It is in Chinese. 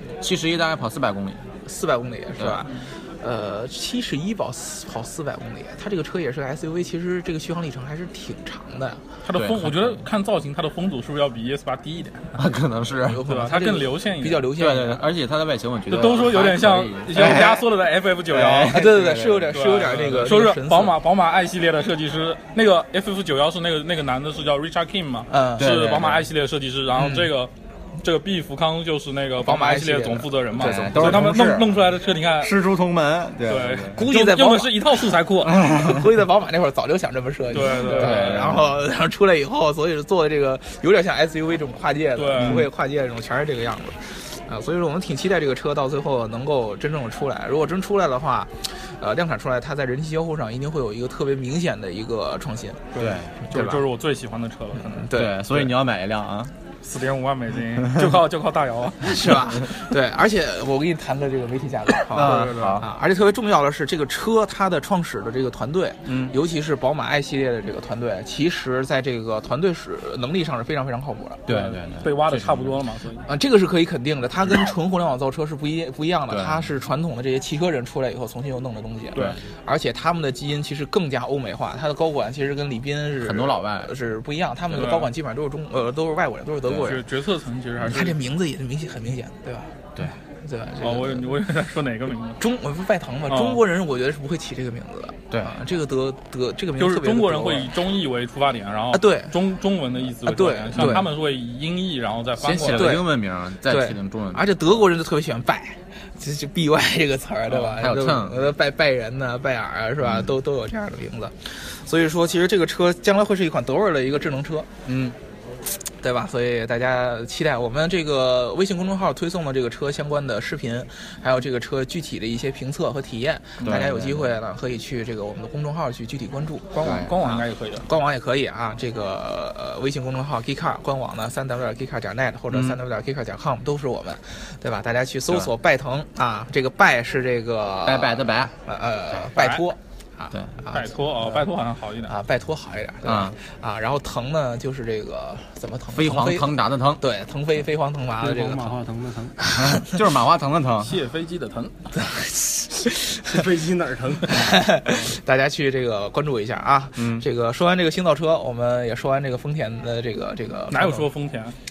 七十一大概跑四百公里， 四百公里是吧？呃，七十一跑四跑四百公里，它这个车也是个 SUV，其实这个续航里程还是挺长的，它的对风，我很觉得看造型，它的风阻是不是要比 ES 八低一点？啊可能是，有可能对这吧个它更流线一点比较流线对一对点啊对，而且它的外形我觉就得都说有点像还可以像压缩了的 FF 九幺哎。啊，对对对，是有点是有点对啊这个说这个是神似宝马宝马 i 系列的设计师，那个 FF 九幺是那个那个男的是叫 Richard King 嘛，嗯对是对宝马对 i 系列设计师，然后这个。这个毕福康就是那个宝宝马马 i i 系列系列总负责人嘛，对所以都是他们同事弄弄出来的车，你看，师出同门，对对，估计在宝用用马的是一套素材库，啊估计在宝马那会儿早就想这么设计，对对对然后然后出来以后，所以做的这个有点像 SUV 这种跨界的，对不会跨界这种全是这个样子，啊，所以说我们挺期待这个车到最后能够真正的出来。如果真出来的话，呃，量产出来，它在人机交互上一定会有一个特别明显的一个创新，对就对吧就是我最喜欢的车了，可能对，所以你要买一辆啊，四点五万美金，嗯 就靠就靠大姚啊， 是吧？对，而且我给你谈的这个媒体价格，好吧。啊好，啊，而且特别重要的是，这个车它的创始的这个团队，嗯尤其是宝马 i 系列的这个团队，其实在这个团队使能力上是非常非常靠谱的。对对对，被挖的差不多了嘛，所以啊，这个是可以肯定的，它跟纯互联网造车是不一不一样的，对它是传统的这些汽车人出来以后重新又弄的东西。对，而且他们的基因其实更加欧美化，它的高管其实跟李斌是很多老外是不一样，他们的对高管基本上都是中呃都是外国人，都是德国决人。决策层其实还你看这是，名字也是明显很明显，对吧？对对吧？这哦，个我以为我以为在说哪个名字？中我不是外腾嘛，哦中国人我觉得是不会起这个名字的。嗯对啊，这个德德这个名字就是特别中国人德味会以中译为出发点，然后啊对中中文的意思为啊对出发点像对他们是会以英译然后再翻过先写来。对个英文名，再起定中文名而，且德国人就特别喜欢拜，这这 B Y 这个词儿，对吧？哦还有嗯都蹭呃拜拜仁呐、拜耳啊，是吧？都都有这样的名字。所以说，其实这个车将来会是一款德味儿的一个智能车。嗯，对吧？所以大家期待我们这个微信公众号推送的这个车相关的视频，还有这个车具体的一些评测和体验，对大家有对机会呢可以去这个我们的公众号去具体关注。官网对官网啊应该也可以的。官网也可以啊，这个呃微信公众号 Geekcar，官网呢三 w 点 geekcar 点 net 或者嗯三 w 点 geekcar 点 com 都是我们，对吧？大家去搜索拜腾啊，这个拜是这个拜拜的拜，呃呃拜托啊对啊拜托哦，拜托好像好一点。啊拜托好一点对吧啊，然后腾呢就是这个怎么腾嗯飞黄腾飞腾达 的腾，对腾飞飞黄腾达啊的这飞个马腾化腾的腾，就是马化腾的腾。卸飞机的疼，飞机哪儿腾？ 大家去这个关注一下啊。嗯，这个说完这个新造车，我们也说完这个丰田的这个这个哪有说丰啊田？